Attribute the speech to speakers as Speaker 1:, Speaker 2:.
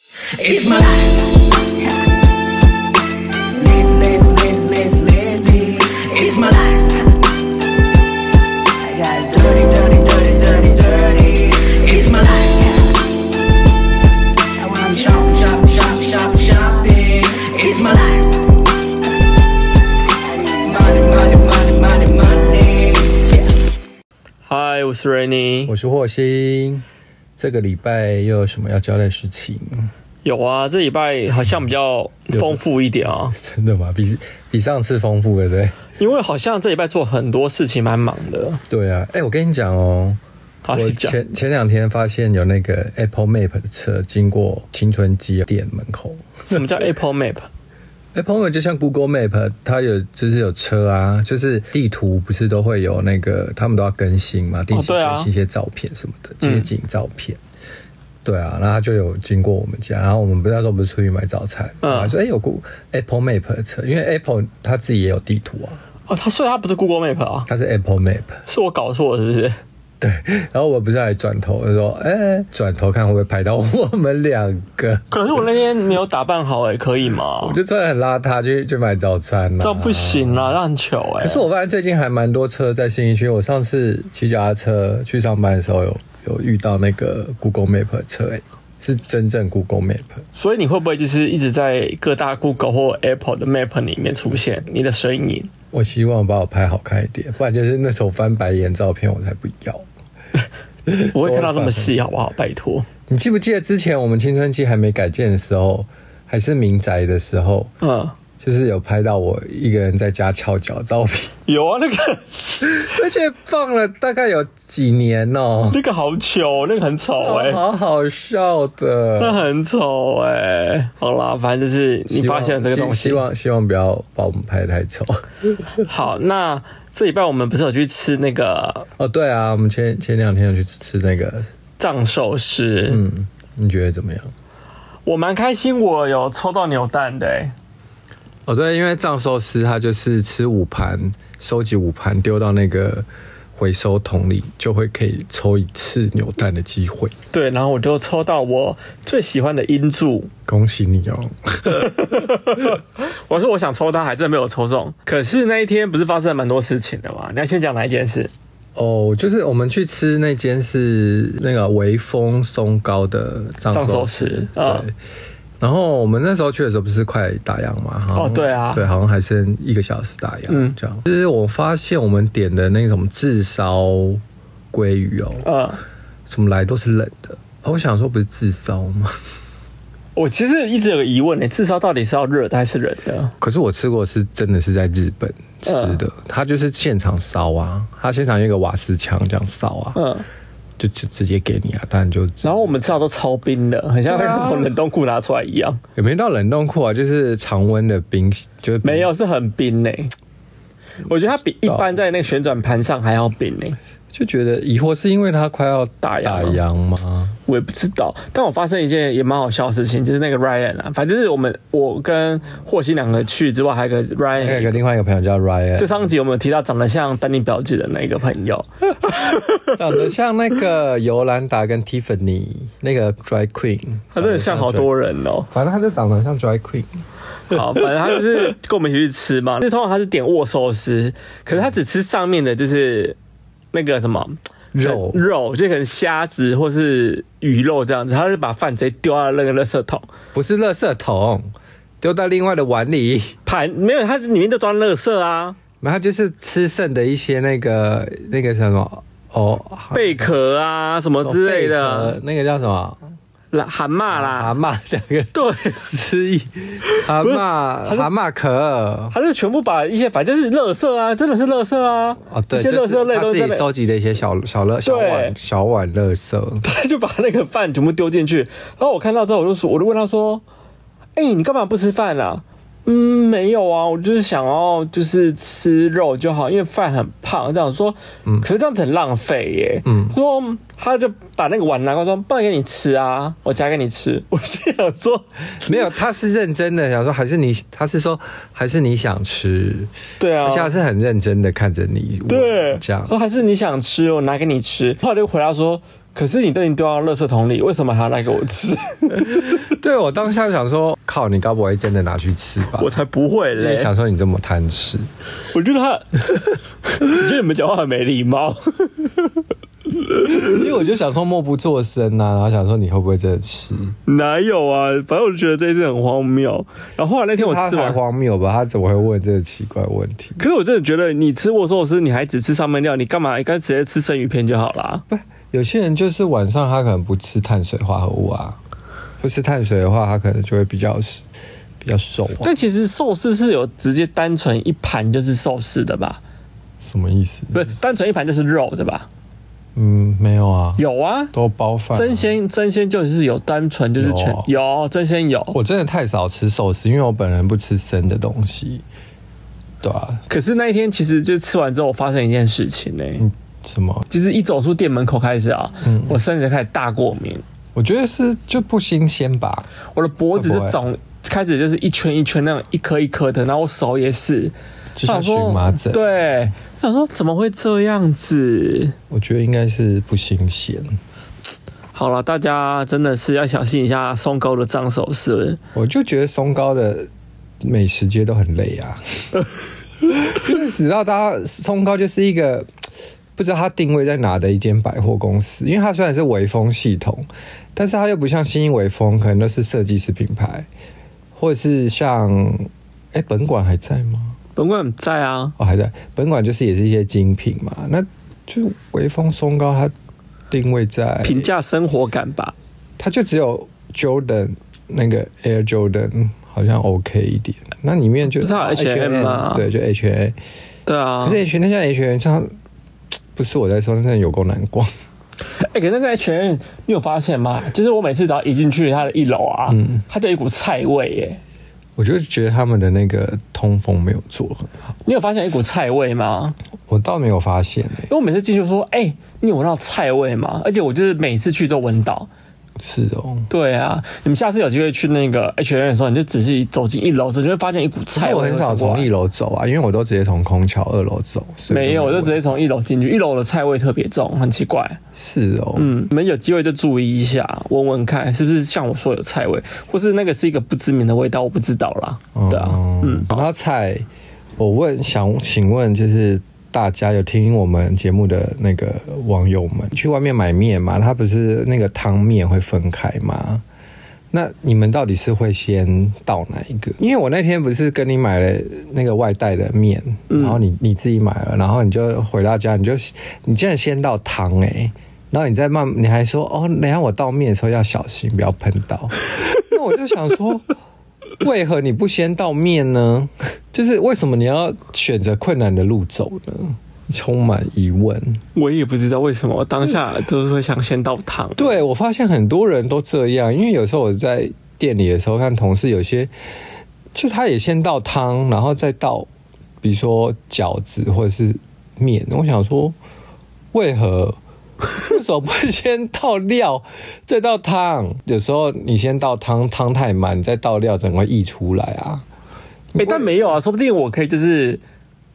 Speaker 1: It's my life. Lazy, lazy, lazy, lazy, lazy. It's my life. I got dirty, dirty, dirty, dirty, dirty. It's my life. I wanna shop, shop, shop, shop, shopping. It's my life. I need money, money, money, money, money. Yeah.
Speaker 2: 嗨，我是 Rainy
Speaker 3: 我。是霍星。这个礼拜又有什么要交代的事情？
Speaker 2: 有啊，这礼拜好像比较丰富一点啊，
Speaker 3: 真的吗？比比上次丰富，对不对？
Speaker 2: 因为好像这礼拜做很多事情蛮忙的。
Speaker 3: 对啊，哎、我跟你讲哦，
Speaker 2: 好，
Speaker 3: 我
Speaker 2: 啊你讲。
Speaker 3: 前前两天发现有那个 Apple Map 的车经过青春街店门口。
Speaker 2: 什 么叫 Apple Map？
Speaker 3: Apple Map 哎就像 Google Map，它有就是有车啊，就是地图不是都会有那个，他们都要更新嘛，定期
Speaker 2: 对啊嗯
Speaker 3: 更新一些照片什么的，街景照片。对啊，然后他就有经过我们家，然后我们不是那时候不是出去买早餐，
Speaker 2: 嗯
Speaker 3: 然后说哎、有 Google Apple Map 的车，因为 Apple 它自己也有地图啊，
Speaker 2: 哦，它所以它不是 Google Map 啊，
Speaker 3: 它是 Apple Map。
Speaker 2: 是我搞错了是不是？
Speaker 3: 然后我不是还转头就说，哎、转头看会不会拍到我们两个，
Speaker 2: 可是我那天没有打扮好哎、可以吗
Speaker 3: 我？就穿得很邋遢去去买早餐啊了、
Speaker 2: 这样不行啦，让球哎、
Speaker 3: 可是我发现最近还蛮多车在信义区。我上次骑脚踏车去上班的时候有，有遇到那个 Google Map 的车、欸，是真正 Google Map。
Speaker 2: 所以你会不会就是一直在各大 Google 或 Apple 的 Map 里面出现你的身影？
Speaker 3: 我希望把我拍好看一点，不然就是那种翻白眼照片我才不要。
Speaker 2: 不会看到这么细好不好？拜托，
Speaker 3: 你记不记得之前我们青春期还没改建的时候，还是民宅的时候，
Speaker 2: 嗯，
Speaker 3: 就是有拍到我一个人在家翘脚的照片，
Speaker 2: 有啊，那个
Speaker 3: 而且放了大概有几年 哦、
Speaker 2: 那个好糗，那个很丑哎、
Speaker 3: 好好笑的。
Speaker 2: 那很丑哎、好啦，反正就是你
Speaker 3: 希望
Speaker 2: 发现了这个
Speaker 3: 希
Speaker 2: 东西
Speaker 3: 希。望希望不要把我们拍得太丑。
Speaker 2: 好，那这礼拜我们不是有去吃那个
Speaker 3: 哦，对啊，我们前前两天有去吃那个，
Speaker 2: 藏寿司？
Speaker 3: 嗯，你觉得怎么样？
Speaker 2: 我蛮开心，我有抽到扭蛋的、欸。
Speaker 3: 哦，对，因为藏寿司它就是吃五盘，收集五盘丢到那个回收桶里，就会可以抽一次扭蛋的机会。
Speaker 2: 对，然后我就抽到我最喜欢的音柱。
Speaker 3: 恭喜你哦！
Speaker 2: 我说我想抽它，还真没有抽中。可是那一天不是发生了蛮多事情的嘛？你要先讲哪一件事？
Speaker 3: 哦，就是我们去吃那间是那个微风松糕的藏
Speaker 2: 藏寿
Speaker 3: 寿
Speaker 2: 司
Speaker 3: 司，
Speaker 2: 嗯
Speaker 3: 对。然后我们那时候去的时候不是快打烊嘛？好像
Speaker 2: 哦对啊
Speaker 3: 对，好像还剩一个小时打烊，
Speaker 2: 嗯
Speaker 3: 嗯，这样。就是我发现我们点的那种炙烧鲑鱼哦，
Speaker 2: 呃，
Speaker 3: 怎么来都是冷的。哦我想说不是炙烧吗？
Speaker 2: 我其实一直有个疑问呢、欸，至少到底是要热的还是冷的？
Speaker 3: 可是我吃过是真的是在日本吃
Speaker 2: 嗯
Speaker 3: 的，它就是现场烧啊，它现场有一个瓦斯枪这样烧啊，
Speaker 2: 嗯，
Speaker 3: 就就直接给你啊，当然就
Speaker 2: 然后我们吃到都超冰的，很像那个从冷冻库拿出来一样。
Speaker 3: 也没到冷冻库啊，就是常温的冰，就是
Speaker 2: 没有，，是很冰呢、欸。我觉得它比一般在那个旋转盘上还要冰呢、欸。
Speaker 3: 就觉得疑惑是因为它快要
Speaker 2: 打烊
Speaker 3: 打
Speaker 2: 了
Speaker 3: 烊吗？
Speaker 2: 我也不知道，但我发生一件也蛮好笑的事情，就是那个 Ryan 啊，反正就是我们我跟霍心两个去之外，还有个
Speaker 3: 还有一
Speaker 2: Ryan，
Speaker 3: 个另外一个朋友叫
Speaker 2: 就
Speaker 3: Ryan，
Speaker 2: 上集我们有提到长得像丹尼表姐的那一个朋友，
Speaker 3: 长得像那个尤兰达跟 Tiffany 那个 Dry Queen，
Speaker 2: 他真的像好多人哦、
Speaker 3: 反正他就长得像 Dry Queen。
Speaker 2: 好，反正他就是跟我们一起去吃嘛。那通常他是点握寿司，可是他只吃上面的，就是那个什么
Speaker 3: 肉
Speaker 2: 肉，就可能虾子或是鱼肉这样子，他就把饭直接丢到那个垃圾桶
Speaker 3: 不是垃圾桶，丢到另外的碗里，
Speaker 2: 盘，没有，它里面都装垃圾啊，
Speaker 3: 然后就是吃剩的一些那个那个什么哦
Speaker 2: 贝壳啊什么之类的
Speaker 3: 贝，壳那个叫什么
Speaker 2: 啦蛤蟆
Speaker 3: 蛤
Speaker 2: 啦，
Speaker 3: 蟆两个
Speaker 2: 对，
Speaker 3: 之 一，蛤蟆蛤蟆壳。
Speaker 2: 他就全部把一些反正就是垃圾啊，真的是垃圾啊，
Speaker 3: 哦，对，
Speaker 2: 一些垃圾类
Speaker 3: 就
Speaker 2: 都
Speaker 3: 是
Speaker 2: 在那
Speaker 3: 他自己收集的一些小小乐小碗小碗垃 圾，
Speaker 2: 他 就把那个饭全部丢进去。然后我看到之后，我就说，我就问他说：“哎、你干嘛不吃饭啊？”嗯，没有啊，我就是想要就是吃肉就好，因为饭很胖。这样说，可是这样子很浪费耶。嗯，说他就把那个碗拿过来说：“不然给你吃啊，我夹给你吃。”我心想说，
Speaker 3: 没有，他是认真的想说，还是你，他是说还是你想吃，
Speaker 2: 对啊
Speaker 3: 而，且他是很认真的看着你，
Speaker 2: 对，
Speaker 3: 这样
Speaker 2: 说还是你想吃，我拿给你吃。后来就回答说。可是你都已经丢到垃圾桶里，为什么还要赖给我吃？
Speaker 3: 对我当下想说，靠，你该不会真的拿去吃吧？
Speaker 2: 我才不会
Speaker 3: 因为
Speaker 2: 嘞！
Speaker 3: 想说你这么贪吃，
Speaker 2: 我觉得他，我觉得你们讲话很没礼貌。
Speaker 3: 因为我就想说默不作声呐、啊然后想说你会不会真的吃？
Speaker 2: 哪有啊？反正我就觉得这一次很荒谬。然后后来那天我
Speaker 3: 他
Speaker 2: 吃
Speaker 3: 才
Speaker 2: 完，
Speaker 3: 荒谬吧？他怎么会问这个奇怪问题？
Speaker 2: 可是我真的觉得你吃握寿司，你还只吃上面料，你干嘛？你干脆直接吃生鱼片就好啦。
Speaker 3: 不，有些人就是晚上他可能不吃碳水化合物啊，不吃碳水的话，他可能就会比较比较瘦、啊。
Speaker 2: 但其实寿司是有直接单纯一盘就是寿司的吧？
Speaker 3: 什么意思？
Speaker 2: 不是，单纯一盘就是肉的吧？
Speaker 3: 嗯，没有啊，
Speaker 2: 有啊，
Speaker 3: 都包饭、啊。
Speaker 2: 真鲜真鲜就是有单纯就是全有,、啊真鲜有，
Speaker 3: 我真的太少吃寿司，因为我本人不吃生的东西。对啊，
Speaker 2: 可是那一天其实就吃完之后，我发生一件事情呢、
Speaker 3: 嗯，什么？
Speaker 2: 其实一走出店门口开始啊，我身体就开始大过敏，
Speaker 3: 我觉得是就不新鲜吧。
Speaker 2: 我的脖子
Speaker 3: 会
Speaker 2: 就
Speaker 3: 啊不会
Speaker 2: 肿，开始就是一圈一圈那种一颗一颗的，然后我手也是，
Speaker 3: 就像荨麻疹
Speaker 2: 啊对，我想说怎么会这样子？
Speaker 3: 我觉得应该是不新鲜。
Speaker 2: 好了，大家真的是要小心一下松沟的脏手势。
Speaker 3: 我就觉得松高的美食街都很累啊，就是只要大家松高就是一个不知道它定位在哪的一间百货公司，因为它虽然是微风系统，但是它又不像新一微风，可能都是设计师品牌，或者是像哎、诶本馆还在吗？
Speaker 2: 本馆在啊，
Speaker 3: 哦，还在，本馆就是也是一些精品嘛，那就微风松高它定位在
Speaker 2: 评价生活感吧。
Speaker 3: 它就只有 Jordan 那个 Air Jordan 好像 OK 一点，那里面就啊
Speaker 2: 不是还有 H&M 吗
Speaker 3: 对，就 H A。
Speaker 2: 对啊
Speaker 3: 可，是 H 那家 H A 像不是我在说，那真的有够难逛。
Speaker 2: 哎、可是那全院你有发现吗？就是我每次只要一进去它的一楼啊，
Speaker 3: 嗯
Speaker 2: 它就有一股菜味耶。
Speaker 3: 我就觉得他们的那个通风没有做很好，
Speaker 2: 你有发现一股菜味吗？
Speaker 3: 我倒没有发现欸诶、
Speaker 2: 因为我每次进去说，哎、你有闻到菜味吗？而且我就是每次去都闻到。
Speaker 3: 是哦。
Speaker 2: 对啊，你们下次有机会去那个 H N 的时候，你就仔细走进一楼的时候，你就会发现一股菜
Speaker 3: 但
Speaker 2: 味。
Speaker 3: 我很少从一
Speaker 2: 楼，
Speaker 3: 楼走啊，因为我都直接从空桥二楼走。所以
Speaker 2: 没有，我就直接从一楼进去。一楼的菜味特别重，很奇怪。
Speaker 3: 是哦。
Speaker 2: 嗯，你们有机会就注意一下，闻闻看是不是像我说有菜味，或是那个是一个不知名的味道，我不知道啦。对啊，嗯，
Speaker 3: 讲到哦菜，我问想请问，就是大家有听我们节目的那个网友们，去外面买面嘛，它不是那个汤面会分开吗？那你们到底是会先倒哪一个？因为我那天不是跟你买了那个外带的面，
Speaker 2: 嗯
Speaker 3: 然后你你自己买了，然后你就回到家，你就你竟然先倒汤哎、然后你再慢，你还说哦，等一下我倒面的时候要小心，不要喷到。 那我就想说， 为何你不先倒面呢？ 就是为什么你要选择困难的路走呢？充满疑问。
Speaker 2: 我也不知道为什么我当下就是会想先到汤。
Speaker 3: 对我发现很多人都这样，因为有时候我在店里的时候看同事有些，就他也先倒汤，然后再倒，比如说饺子或者是面。我想说，为何？为什么不先倒料， 再倒汤？有时候你先倒汤，汤太满，你再倒料，整个会溢出来啊。
Speaker 2: 哎、但没有啊，说不定我可以就是，